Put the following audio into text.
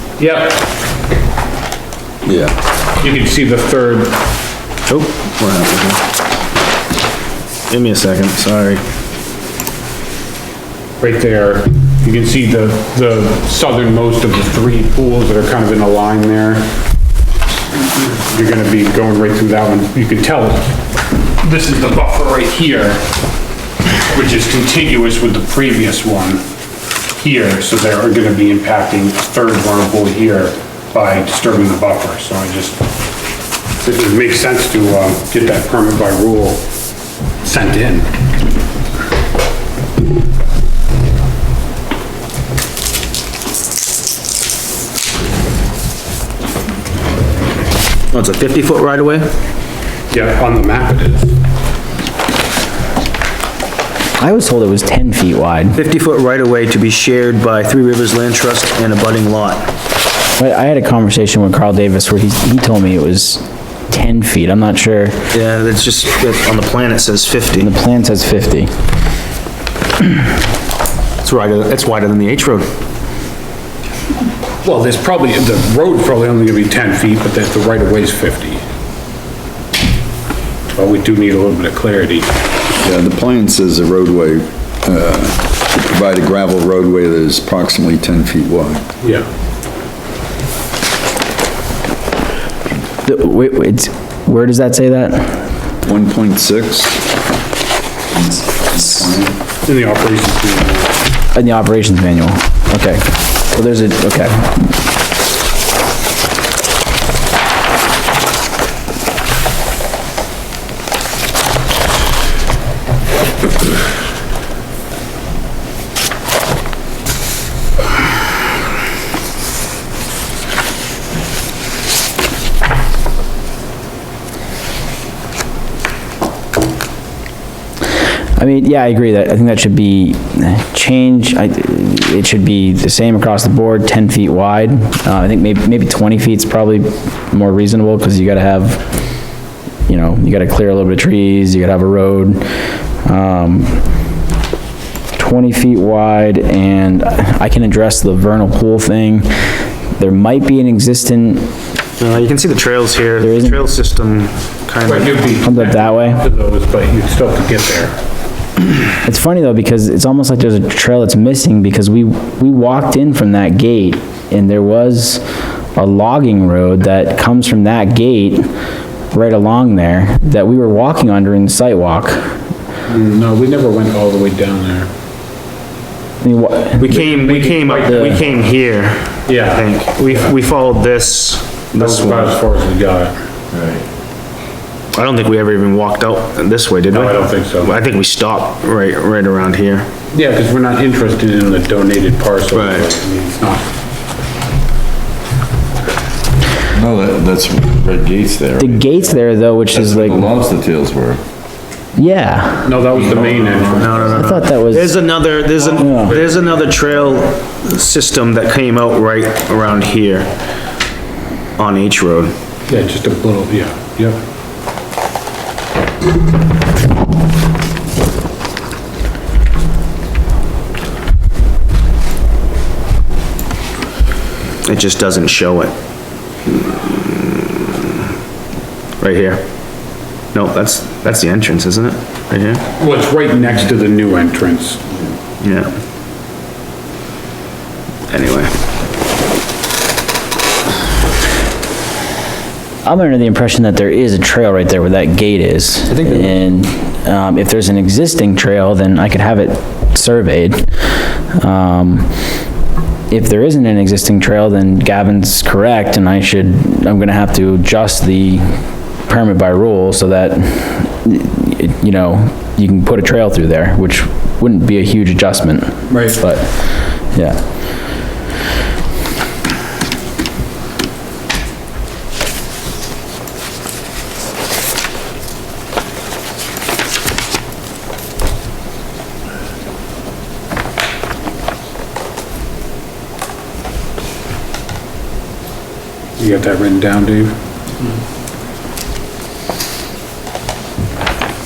Yep, Yeah. you can see the third, Oh, what happened here? Give me a second, sorry. right there. You can see the, the southernmost of the three pools that are kind of in a line there. You're gonna be going right through that one. You can tell, this is the buffer right here, which is contiguous with the previous one here, so they're gonna be impacting the third vulnerable here by disturbing the buffer, so I just, it would make sense to, um, get that permit by rule sent in. Oh, it's a 50-foot right-of-way? Yeah, on the map it is. I was told it was 10 feet wide, 50-foot right-of-way to be shared by Three Rivers Land Trust and a budding lot. but I had a conversation with Carl Davis where he, he told me it was 10 feet, I'm not sure. Yeah, that's just, that- on the plan it says 50. The plan says 50. It's wider, it's wider than the H road. Well, there's probably, the road's probably only gonna be 10 feet, but the, the right of way's 50. But we do need a little bit of clarity. Yeah, Uh, the plan says a roadway, uh, to provide a gravel roadway that is approximately 10 feet wide. Yeah. The- Wait, wait, where does that say that? 1.6, In the operations manual. In the operations manual, okay. Well, there's a, okay. I mean, yeah, I agree that, I think that should be eh, change, I, it should be the same across the board, ten feet wide. Uh, I think maybe, maybe twenty feet's probably more reasonable, cause you gotta have, you know, you gotta clear a little bit of trees, you gotta have a road. Um, twenty feet wide, and I can address the vernal pool thing. There might be an existing, Uh, you can see the trails here, There the isn't- trail system kind But of, you'd be. Comes up that way? To those, but you'd still have to get there. It's funny though, because it's almost like there's a trail that's missing because we, we walked in from that gate and there was a logging road that comes from that gate right along there that we were walking on during the sidewalk. Mm, No, we never went all the way down there. I mean, wha- we came, we came, up- we The- came here. Yeah. I think, we, we followed this, That's this about one. as far as we got. I don't think we ever even walked out this way, did we? No, I don't think so. I think we stopped right, right around here. Yeah, because we're not interested in the donated parcel. Right. I mean, It's not, No, that, that's Red Gates there. the gate's there though, which is The like, lobster tails were. yeah, no, that was the main entrance. No, no, no, I no. thought that There's was, another, there's an, there's another trail system that came out right around here on H Road. Yeah, just a little, yeah, yeah. It just doesn't show it. Right here. No, that's, that's the entrance, isn't it? Right here? Well, it's right next to the new entrance. Yeah. Anyway, I'm under the impression that there is a trail right there where that gate is. I think. And, um, if there's an existing trail, then I could have it surveyed. Um, if there isn't an existing trail, then Gavin's correct, and I should, I'm gonna have to adjust the permit by rule so that, y- you know, you can put a trail through there, which wouldn't be a huge adjustment. Right. But, yeah, You got that written down, Dave?